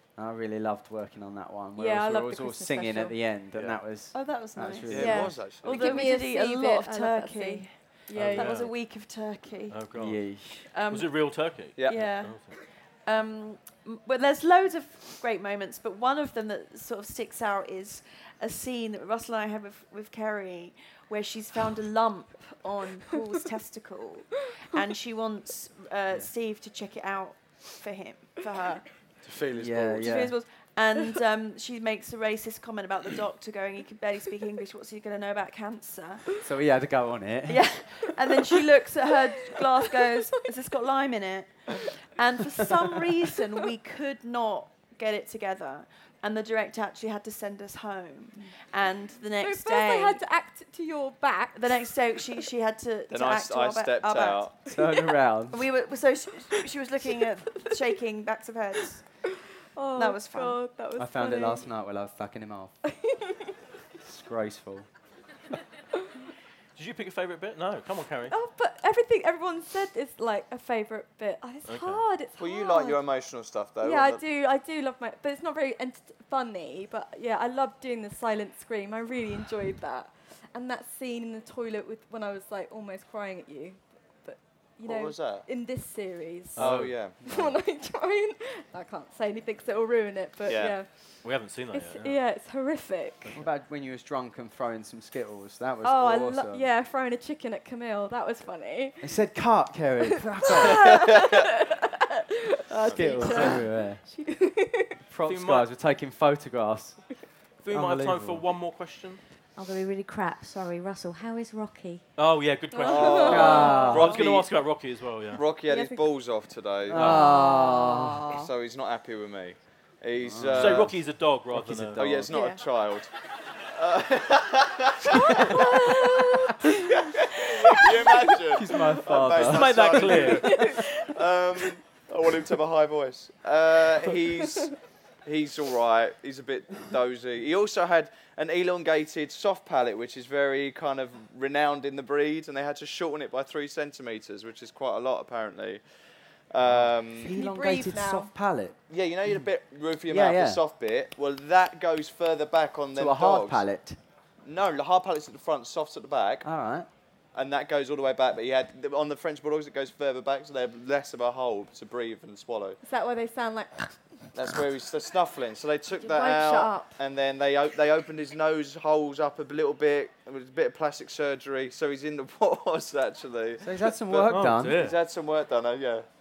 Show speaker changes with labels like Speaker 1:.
Speaker 1: I really loved working on that one. Where
Speaker 2: Yeah, I
Speaker 1: we
Speaker 2: loved
Speaker 1: were
Speaker 2: the
Speaker 1: all
Speaker 2: Christmas
Speaker 1: singing
Speaker 2: special.
Speaker 1: at the end, and that was.
Speaker 3: Oh, that was nice.
Speaker 1: really
Speaker 3: Yeah, it
Speaker 1: good.
Speaker 3: was actually. Although we did eat a
Speaker 2: sea
Speaker 3: lot
Speaker 2: bit.
Speaker 3: of
Speaker 2: I love that
Speaker 3: turkey.
Speaker 2: scene.
Speaker 3: Yeah,
Speaker 1: Oh,
Speaker 3: that was a
Speaker 1: yeah.
Speaker 3: week of turkey.
Speaker 4: Oh god.
Speaker 1: Yeesh.
Speaker 4: was it real turkey? Oh,
Speaker 3: Yeah. Um, m- but there's loads of great moments, but one of them that sort of sticks out is a scene that Russell and I had with, with Kerry where she's found a lump on Paul's testicle and she wants uh, Steve to check it out for him, for her.
Speaker 5: To feel his
Speaker 1: Yeah,
Speaker 3: She
Speaker 1: yeah.
Speaker 3: feels balls. And um, she makes a racist comment about the doctor going, he can barely speak English, what's he going to know about cancer?
Speaker 1: So we had to go on it.
Speaker 3: Yeah. And then she looks at her glass, goes, Has this got lime in it? And for some reason, we could not get it together. And the director actually had to send us home. And the next
Speaker 2: first
Speaker 3: day.
Speaker 2: I had to act to your back.
Speaker 3: The next day, she, she had to.
Speaker 5: Then
Speaker 3: to
Speaker 5: I,
Speaker 3: act
Speaker 5: s-
Speaker 3: to
Speaker 5: I
Speaker 3: our ba-
Speaker 5: stepped
Speaker 3: our backs.
Speaker 5: out.
Speaker 1: Turn around.
Speaker 3: And we were so she, she was looking at shaking backs of heads.
Speaker 2: Oh,
Speaker 3: that was fun.
Speaker 2: God, that was
Speaker 1: I found it
Speaker 2: funny.
Speaker 1: last night while I was fucking him off. Disgraceful.
Speaker 4: Did you pick a favourite bit? No. Come on, Carrie.
Speaker 2: Oh, but everything everyone said is like a favourite bit. Oh, it's
Speaker 4: Okay.
Speaker 2: hard. It's
Speaker 5: Well,
Speaker 2: hard.
Speaker 5: you like your emotional stuff though.
Speaker 2: yeah, I
Speaker 5: on the-
Speaker 2: do. I do love my, but it's not very ent- funny. But yeah, I love doing the silent scream. I really enjoyed that, and that scene in the toilet with when I was like almost crying at you. But you
Speaker 5: What
Speaker 2: know,
Speaker 5: was that?
Speaker 2: in this series.
Speaker 5: Oh, yeah.
Speaker 2: when I try and I can't say anything, so it'll ruin it. But yeah,
Speaker 1: Yeah.
Speaker 4: We haven't seen that
Speaker 2: it's,
Speaker 4: yet.
Speaker 2: yeah. it's horrific.
Speaker 1: What about when you was drunk and throwing some skittles? That was
Speaker 2: Oh,
Speaker 1: awesome.
Speaker 2: I lo- yeah, throwing a chicken at Camille. That was funny.
Speaker 1: It said cart, Kerry. Fuck
Speaker 2: Our
Speaker 1: off. Skittles
Speaker 2: teacher.
Speaker 1: everywhere. Props
Speaker 4: Think we
Speaker 1: guys were taking photographs.
Speaker 4: we might have time for
Speaker 1: Unbelievable.
Speaker 4: one more question.
Speaker 6: I'm going to be really crap. Sorry, Russell. How is Rocky?
Speaker 4: Oh yeah, good question.
Speaker 5: Oh. Ah.
Speaker 4: I was going to
Speaker 5: Rocky-
Speaker 4: ask about Rocky as well. Yeah.
Speaker 5: Rocky had
Speaker 4: Yeah, I
Speaker 5: his
Speaker 4: think-
Speaker 5: balls off today.
Speaker 3: Oh.
Speaker 4: Ah.
Speaker 5: So he's not happy with me. He's.
Speaker 3: Oh.
Speaker 4: So
Speaker 5: Uh,
Speaker 4: Rocky's a dog rather
Speaker 5: Rocky's
Speaker 4: than
Speaker 5: a
Speaker 4: a-
Speaker 5: Oh, yeah, it's not
Speaker 4: Yeah.
Speaker 5: a child. you imagine?
Speaker 1: He's my
Speaker 5: I
Speaker 1: father.
Speaker 5: based
Speaker 1: Make that
Speaker 5: outside
Speaker 1: clear.
Speaker 5: of you. um, I want him to have a high voice. Uh, he's he's all right. He's a bit dozy. He also had an elongated soft palate, which is very kind of renowned in the breed, and they had to shorten it by three centimeters, which is quite a lot apparently. Um,
Speaker 1: Elongated soft palate.
Speaker 5: yeah, you know you're a bit roof of your
Speaker 1: Yeah,
Speaker 5: mouth,
Speaker 1: yeah.
Speaker 5: the soft bit. Well, that goes further back on them
Speaker 1: To a hard
Speaker 5: dogs.
Speaker 1: palate.
Speaker 5: No, the hard palate's at the front, soft's at the back.
Speaker 1: All right.
Speaker 5: And that goes all the way back. But he had the- on the French bulldogs, it goes further back, so they have less of a hold to breathe and swallow.
Speaker 2: Is that why they sound like?
Speaker 5: That's where he's the snuffling. So they took
Speaker 2: You
Speaker 5: that
Speaker 2: won't
Speaker 5: out,
Speaker 2: shut up.
Speaker 5: and then they o- they opened his nose holes up a little bit. It was a bit of plastic surgery, so he's in the wars actually. So
Speaker 1: he's had some work Oh, done. dear.
Speaker 5: He's had some work done. Oh yeah.